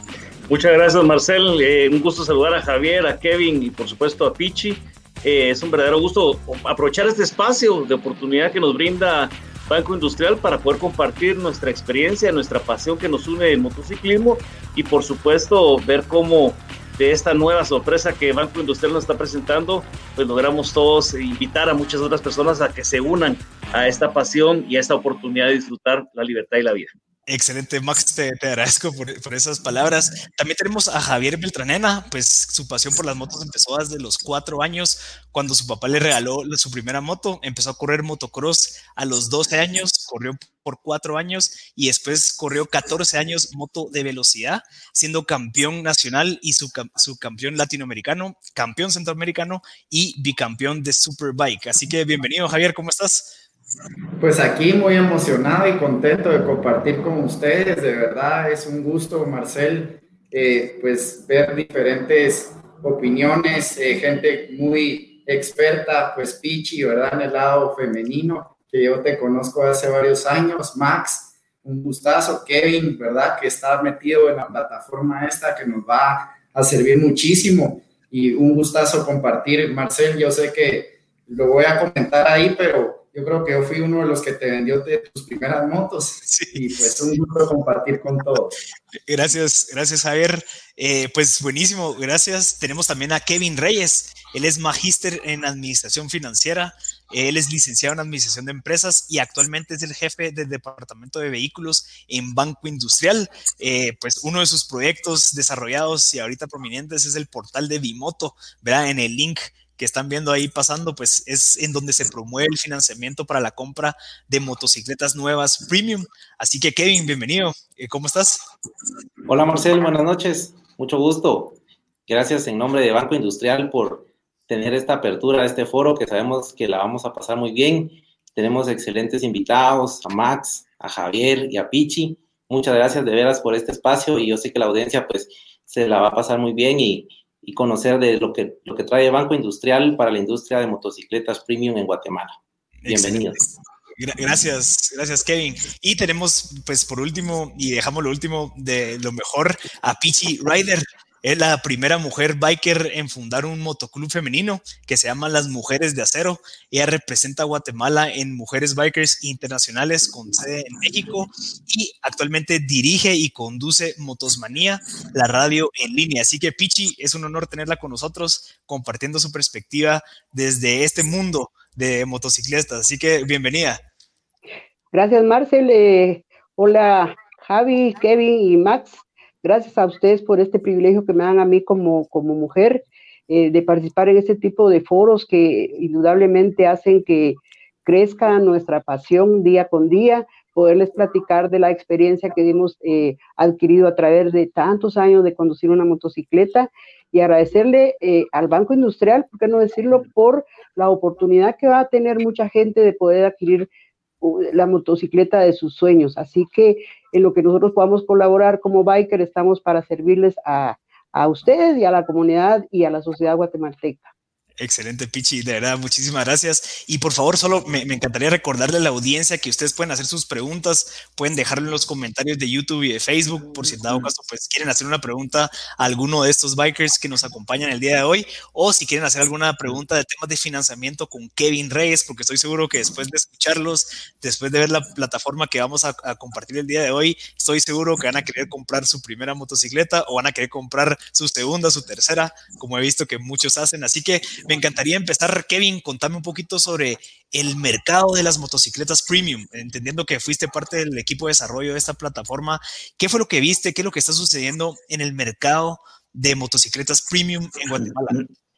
Muchas gracias, Marcel. Eh, un gusto saludar a Javier, a Kevin y por supuesto a Pichi. Eh, es un verdadero gusto aprovechar este espacio de oportunidad que nos brinda Banco Industrial para poder compartir nuestra experiencia, nuestra pasión que nos une el motociclismo y por supuesto ver cómo de esta nueva sorpresa que Banco Industrial nos está presentando, pues logramos todos invitar a muchas otras personas a que se unan a esta pasión y a esta oportunidad de disfrutar la libertad y la vida. Excelente, Max, te, agradezco por, esas palabras. También tenemos a Javier Beltranena, pues su pasión por las motos empezó desde los cuatro años, cuando su papá le regaló su primera moto, empezó a correr motocross a los 12 años, corrió por cuatro años y después corrió 14 años moto de velocidad, siendo campeón nacional y su, su campeón latinoamericano, campeón centroamericano y bicampeón de Superbike. Así que bienvenido, Javier, ¿cómo estás? Pues aquí muy emocionado y contento de compartir con ustedes, de verdad es un gusto, Marcel, eh, pues ver diferentes opiniones, eh, gente muy experta, pues Pichi, ¿verdad? En el lado femenino, que yo te conozco hace varios años, Max, un gustazo, Kevin, ¿verdad? Que está metido en la plataforma esta que nos va a servir muchísimo. Y un gustazo compartir, Marcel, yo sé que lo voy a comentar ahí, pero yo creo que yo fui uno de los que te vendió de tus primeras motos. Y pues un gusto compartir con todos. Gracias, gracias Javier. Eh, pues buenísimo, gracias. Tenemos también a Kevin Reyes. Él es magíster en administración financiera. Él es licenciado en administración de empresas y actualmente es el jefe del departamento de vehículos en Banco Industrial. Eh, pues uno de sus proyectos desarrollados y ahorita prominentes es el portal de Bimoto, ¿verdad? En el link que están viendo ahí pasando, pues es en donde se promueve el financiamiento para la compra de motocicletas nuevas premium. Así que Kevin, bienvenido. Eh, ¿Cómo estás? Hola Marcel, buenas noches. Mucho gusto. Gracias en nombre de Banco Industrial por tener esta apertura a este foro que sabemos que la vamos a pasar muy bien. Tenemos excelentes invitados, a Max, a Javier y a Pichi. Muchas gracias de veras por este espacio y yo sé que la audiencia pues se la va a pasar muy bien y y conocer de lo que, lo que trae Banco Industrial para la industria de motocicletas premium en Guatemala. Bienvenidos. Gracias, gracias Kevin. Y tenemos, pues por último, y dejamos lo último de lo mejor, a Pichi Rider. Es la primera mujer biker en fundar un motoclub femenino que se llama Las Mujeres de Acero. Ella representa a Guatemala en Mujeres Bikers Internacionales con sede en México y actualmente dirige y conduce Motosmanía, la radio en línea. Así que Pichi, es un honor tenerla con nosotros compartiendo su perspectiva desde este mundo de motociclistas. Así que bienvenida. Gracias, Marcel. Eh, hola, Javi, Kevin y Max. Gracias a ustedes por este privilegio que me dan a mí como, como mujer eh, de participar en este tipo de foros que indudablemente hacen que crezca nuestra pasión día con día poderles platicar de la experiencia que hemos eh, adquirido a través de tantos años de conducir una motocicleta y agradecerle eh, al Banco Industrial, por qué no decirlo, por la oportunidad que va a tener mucha gente de poder adquirir la motocicleta de sus sueños. Así que en lo que nosotros podamos colaborar como biker, estamos para servirles a, a ustedes y a la comunidad y a la sociedad guatemalteca. Excelente, Pichi, de verdad, muchísimas gracias. Y por favor, solo me, encantaría recordarle a la audiencia que ustedes pueden hacer sus preguntas, pueden dejarlo en los comentarios de YouTube y de Facebook, por si en dado caso, pues quieren hacer una pregunta a alguno de estos bikers que nos acompañan el día de hoy, o si quieren hacer alguna pregunta de temas de financiamiento con Kevin Reyes, porque estoy seguro que después de escucharlos, después de ver la plataforma que vamos a, a compartir el día de hoy, estoy seguro que van a querer comprar su primera motocicleta o van a querer comprar su segunda, su tercera, como he visto que muchos hacen. Así que me encantaría empezar, Kevin, contame un poquito sobre el mercado de las motocicletas premium, entendiendo que fuiste parte del equipo de desarrollo de esta plataforma. ¿Qué fue lo que viste? ¿Qué es lo que está sucediendo en el mercado de motocicletas premium en Guatemala?